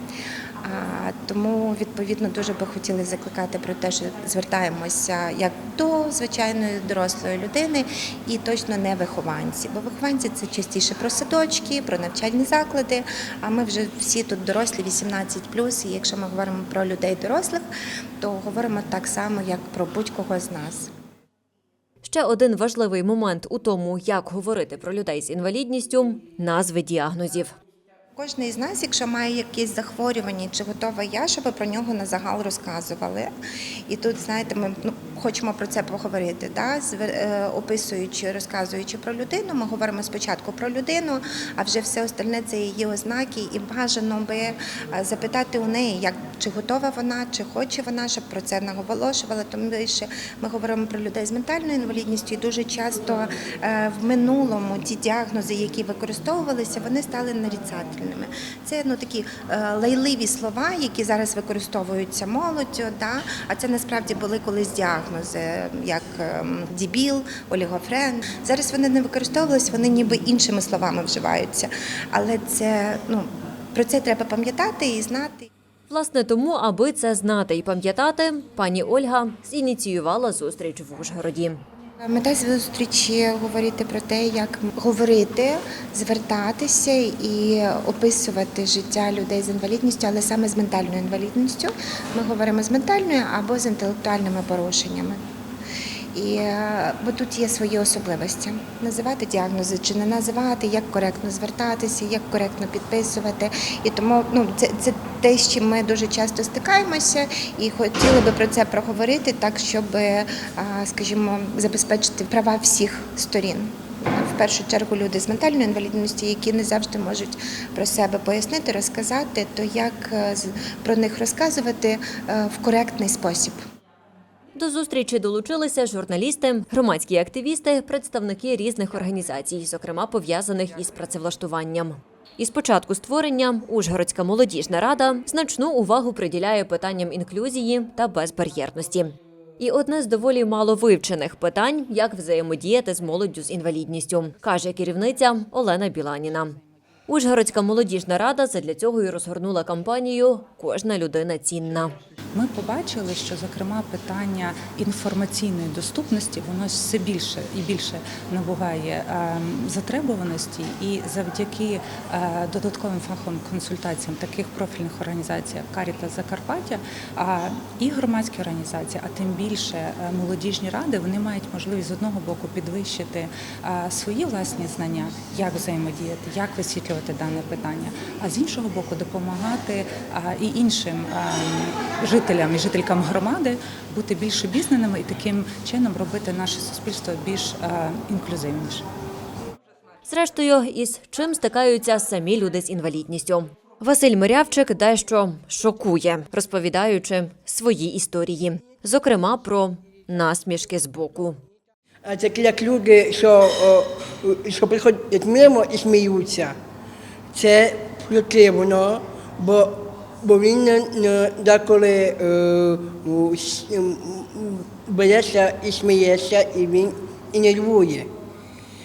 Тому відповідно дуже би хотіли закликати про те, що звертаємося як до звичайної дорослої людини і точно не вихованці. Бо вихованці це частіше про садочки, про навчальні заклади. А ми вже всі тут дорослі 18+, і якщо ми говоримо про людей дорослих, то говоримо так само, як про будь-кого з нас. Ще один важливий момент у тому, як говорити про людей з інвалідністю назви діагнозів. Кожен із нас, якщо має якісь захворювання, чи готова я, щоб про нього на загал розказували. І тут, знаєте, ми ну, хочемо про це поговорити. Да? Е, Описуючи, розказуючи про людину, ми говоримо спочатку про людину, а вже все остальне це її ознаки, і бажано би е, запитати у неї, як чи готова вона, чи хоче вона, щоб про це наголошувала. Тому що ми говоримо про людей з ментальною інвалідністю, і дуже часто е, в минулому ті діагнози, які використовувалися, вони стали нарицательними. Це ну такі лайливі слова, які зараз використовуються молоддю. Да? А це насправді були колись діагнози, як ем, дібіл, олігофрен. Зараз вони не використовувалися, вони ніби іншими словами вживаються. Але це ну про це треба пам'ятати і знати. Власне, тому, аби це знати і пам'ятати, пані Ольга зініціювала зустріч в Ужгороді. Мета зустрічі говорити про те, як говорити, звертатися і описувати життя людей з інвалідністю, але саме з ментальною інвалідністю. Ми говоримо з ментальною або з інтелектуальними порушеннями. І, е, бо тут є свої особливості. Називати діагнози чи не називати, як коректно звертатися, як коректно підписувати. І тому ну, це, це те, з чим ми дуже часто стикаємося, і хотіли би про це проговорити так, щоб, скажімо, забезпечити права всіх сторін. В першу чергу люди з ментальною інвалідністю, які не завжди можуть про себе пояснити, розказати, то як е, про них розказувати е, в коректний спосіб. До зустрічі долучилися журналісти, громадські активісти, представники різних організацій, зокрема пов'язаних із працевлаштуванням. Із початку створення Ужгородська молодіжна рада значну увагу приділяє питанням інклюзії та безбар'єрності. І одне з доволі мало вивчених питань, як взаємодіяти з молоддю з інвалідністю, каже керівниця Олена Біланіна. Ужгородська молодіжна рада задля цього і розгорнула кампанію Кожна людина цінна. Ми побачили, що зокрема питання інформаційної доступності воно все більше і більше набуває ем, затребуваності, і завдяки е, додатковим фаховим консультаціям таких профільних організацій, як Каріта Закарпаття, і громадські організації, а тим більше е, молодіжні ради, вони мають можливість з одного боку підвищити е, свої власні знання, як взаємодіяти, як висвітлювати дане питання, а з іншого боку допомагати і іншим ем, жителям і жителькам громади бути більш обізнаними і таким чином робити наше суспільство більш е, інклюзивніше. Зрештою, із чим стикаються самі люди з інвалідністю. Василь Мирявчик дещо шокує, розповідаючи свої історії, зокрема про насмішки з боку. А це як люди, що, що приходять мимо і сміються. Це противно, бо, бо він деколи е, береться і сміється, і він і нервує.